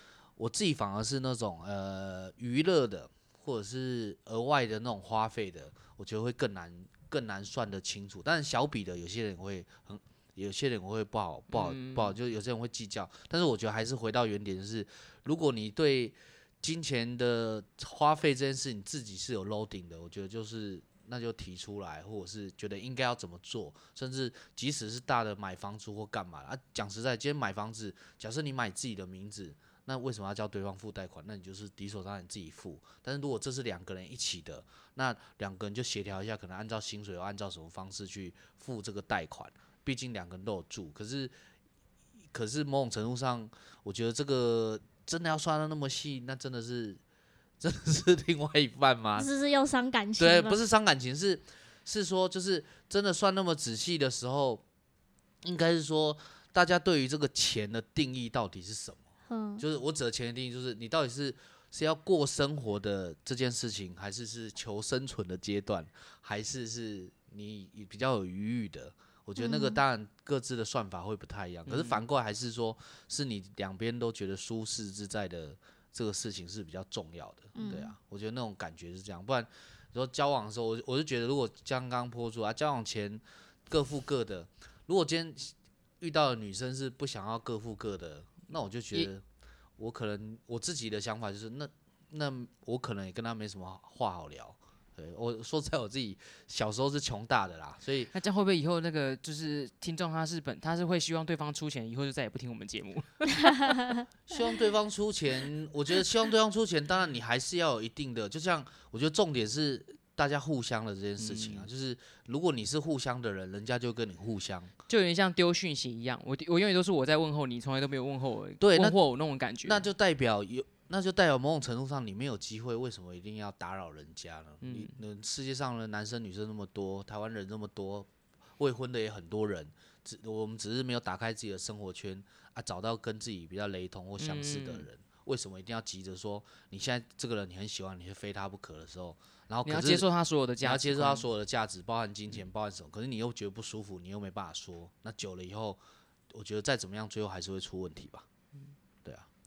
我自己反而是那种呃娱乐的或者是额外的那种花费的，我觉得会更难更难算得清楚。但是小笔的有些人会很。有些人会不好，不好，不好，嗯就是有些人会计较。但是我觉得还是回到原点，就是如果你对金钱的花费这件事，你自己是有 loading 的，我觉得就是那就提出来，或者是觉得应该要怎么做，甚至即使是大的买房租或干嘛啊，讲实在，今天买房子，假设你买自己的名字，那为什么要叫对方付贷款？那你就是理所当然自己付。但是如果这是两个人一起的，那两个人就协调一下，可能按照薪水或按照什么方式去付这个贷款，毕竟两个人都有住，可是。可是某种程度上，我觉得这个真的要算的那么细，那真的是真的是另外一半啊吗？是不是又伤感情对，了？不是伤感情，是是说就是真的算那么仔细的时候，应该是说大家对于这个钱的定义到底是什么？嗯，就是我指的钱的定义，就是你到底是是要过生活的这件事情，还是是求生存的阶段，还是是你比较有余裕的？我觉得那个嗯，当然各自的算法会不太一样，可是嗯反过来还是说，是你两边都觉得舒适自在的这个事情是比较重要的，对啊，我觉得那种感觉是这样，不然你说交往的时候，我我就觉得如果刚刚泼出啊，交往前各付各的，如果今天遇到的女生是不想要各付各的，那我就觉也得我可能我自己的想法就是，那那我可能也跟她没什么话好聊。对我说实在我自己小时候是穷大的啦，所以那这样会不会以后那个就是听众他是本他是会希望对方出钱，以后就再也不听我们节目？希望对方出钱，我觉得希望对方出钱，当然你还是要有一定的，就像我觉得重点是大家互相的这件事情啊，就是如果你是互相的人，人家就跟你互相。就有点像丢讯息一样，我我永远都是我在问候你，从来都没有问候我，对那问候我那种感觉。那就代表有，那就代表某种程度上你没有机会，为什么一定要打扰人家呢？嗯你那世界上的男生女生那么多，台湾人那么多，未婚的也很多人，只我们只是没有打开自己的生活圈啊，找到跟自己比较雷同或相似的嗯人。为什么一定要急着说你现在这个人你很喜欢，你是非他不可的时候，然后你哦可要是接受他所有的你要价值接观，嗯受他所有的价值，包含金钱，包含什么，可是你又觉得不舒服，你又没办法说，那久了以后，我觉得再怎么样，最后还是会出问题吧。对啊。